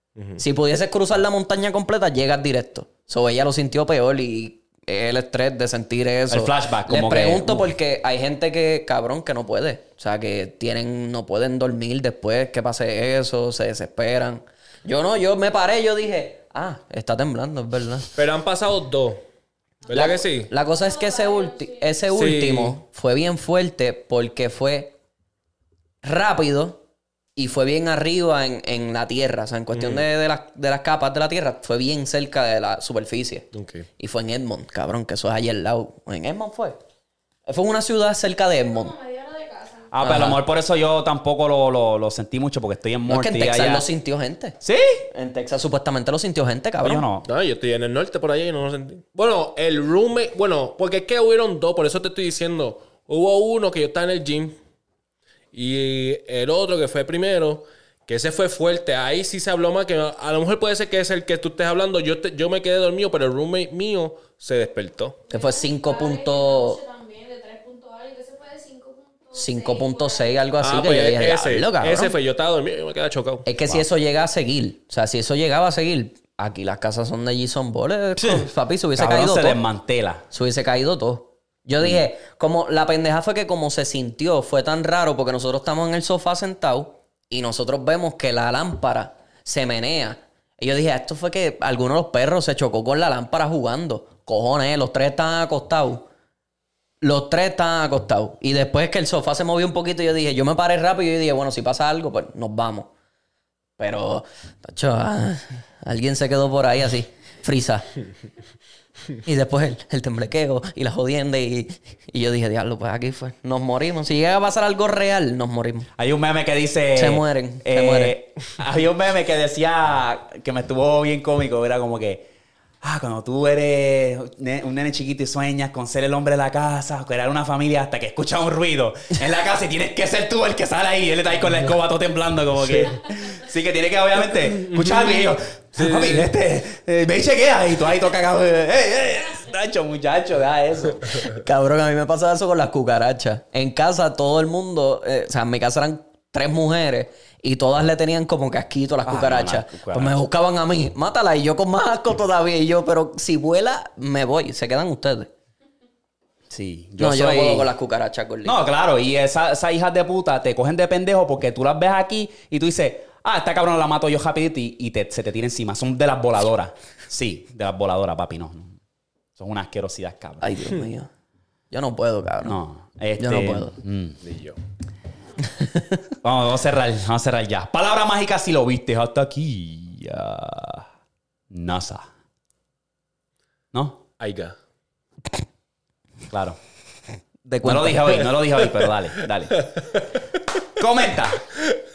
si pudieses cruzar la montaña completa, llegas directo. So ella lo sintió peor y el estrés de sentir eso. El flashback, como Les que, pregunto uf. porque hay gente que, cabrón, que no puede. O sea, que tienen, no pueden dormir después que pase eso, se desesperan. Yo no, yo me paré, yo dije, ah, está temblando, es verdad. Pero han pasado dos. ¿Verdad que sí? La cosa es que ese, ulti- ese último fue bien fuerte porque fue rápido y fue bien arriba en, en la tierra. O sea, en cuestión Mm. de, de las, de las capas de la tierra, fue bien cerca de la superficie. Ok. Y fue en Edmond, cabrón, que eso es allí al lado. ¿En Edmond fue? Fue en una ciudad cerca de Edmond. Como media hora de casa. Ah, pero a lo mejor por eso yo tampoco lo, lo, lo sentí mucho porque estoy en No es que Morty. en Texas allá. lo sintió gente. ¿Sí? En Texas supuestamente lo sintió gente, Pero cabrón. yo no. No, Ah, yo estoy en el norte por allá y no lo sentí. Bueno, el roommate, bueno, porque es que hubieron dos, por eso te estoy diciendo. Hubo uno que yo estaba en el gym y el otro que fue primero, Que ese fue fuerte. Ahí sí se habló más que a lo mejor puede ser que es el que tú estés hablando. Yo, te- yo me quedé dormido, pero el roommate mío se despertó. Se fue 5 punto- También de 3 puntos algo, que se fue de 5.6. 5.6, algo así. ah, que pues yo dije, ese, "Diablo, cabrón". ese fue. Yo estaba dormido y me quedé chocado. Es que si eso llega a seguir, o sea, si eso llegaba a seguir, aquí las casas son de Jason Ball. Papi, se hubiese Cabrón, caído se todo. desmantela. Se hubiese caído todo. Yo dije, como la pendeja fue que como se sintió, fue tan raro porque nosotros estamos en el sofá sentados y nosotros vemos que la lámpara se menea. Y yo dije, "Ah, esto fue que alguno de los perros se chocó con la lámpara jugando. Cojones, los tres estaban acostados. Los tres estaban acostados. Y después que el sofá se movió un poquito, yo dije, yo me paré rápido y yo dije, bueno, si pasa algo, pues nos vamos. Pero, tacho, ah, alguien se quedó por ahí así, frisa. Y después el, el temblequeo y la jodienda. Y, y yo dije, diablo, pues aquí fue. Nos morimos. Si llega a pasar algo real, nos morimos. Hay un meme que dice. Se mueren, se mueren. Había un meme que decía que me estuvo bien cómico. Era como que. Ah, cuando tú eres ne- un nene chiquito y sueñas con ser el hombre de la casa, crear una familia hasta que escuchas un ruido en la casa y tienes que ser tú el que sale ahí. Y él está ahí con la escoba todo temblando, como que. Sí, que tiene que, obviamente, escuchar algo y yo. "Mami, este, eh, ve y chequea. Y tú ahí toca. cabrón, "Eh, eh, Nacho, muchacho, da eso. Cabrón, a mí me pasaba eso con las cucarachas. En casa todo el mundo, eh, o sea, en mi casa eran tres mujeres y todas le tenían como casquito a las Ah, cucarachas. no, las Pues me cucarachas. buscaban a mí, mátala y yo con más asco todavía. Y yo, pero si vuela, me voy. Se quedan ustedes. Sí, no, yo no puedo con las cucarachas, gordito. No, claro, y esa- esas hijas de puta te cogen de pendejo porque tú las ves aquí y tú dices, ah, esta cabrona la mato yo rapidito y, y te- se te tira encima. Son de las voladoras. Sí, de las voladoras, papi, no. no. Son una asquerosidad, cabrón. Ay, Dios mío. Yo no puedo, cabrón. no, este, Yo no puedo. mm. Ni yo. Vamos, vamos a cerrar, vamos a cerrar ya. Palabra mágica si lo viste hasta aquí. ah. NASA. ¿No? Aiga. Claro. De No cuenta. lo dije hoy, no lo dije hoy, pero dale, dale. Comenta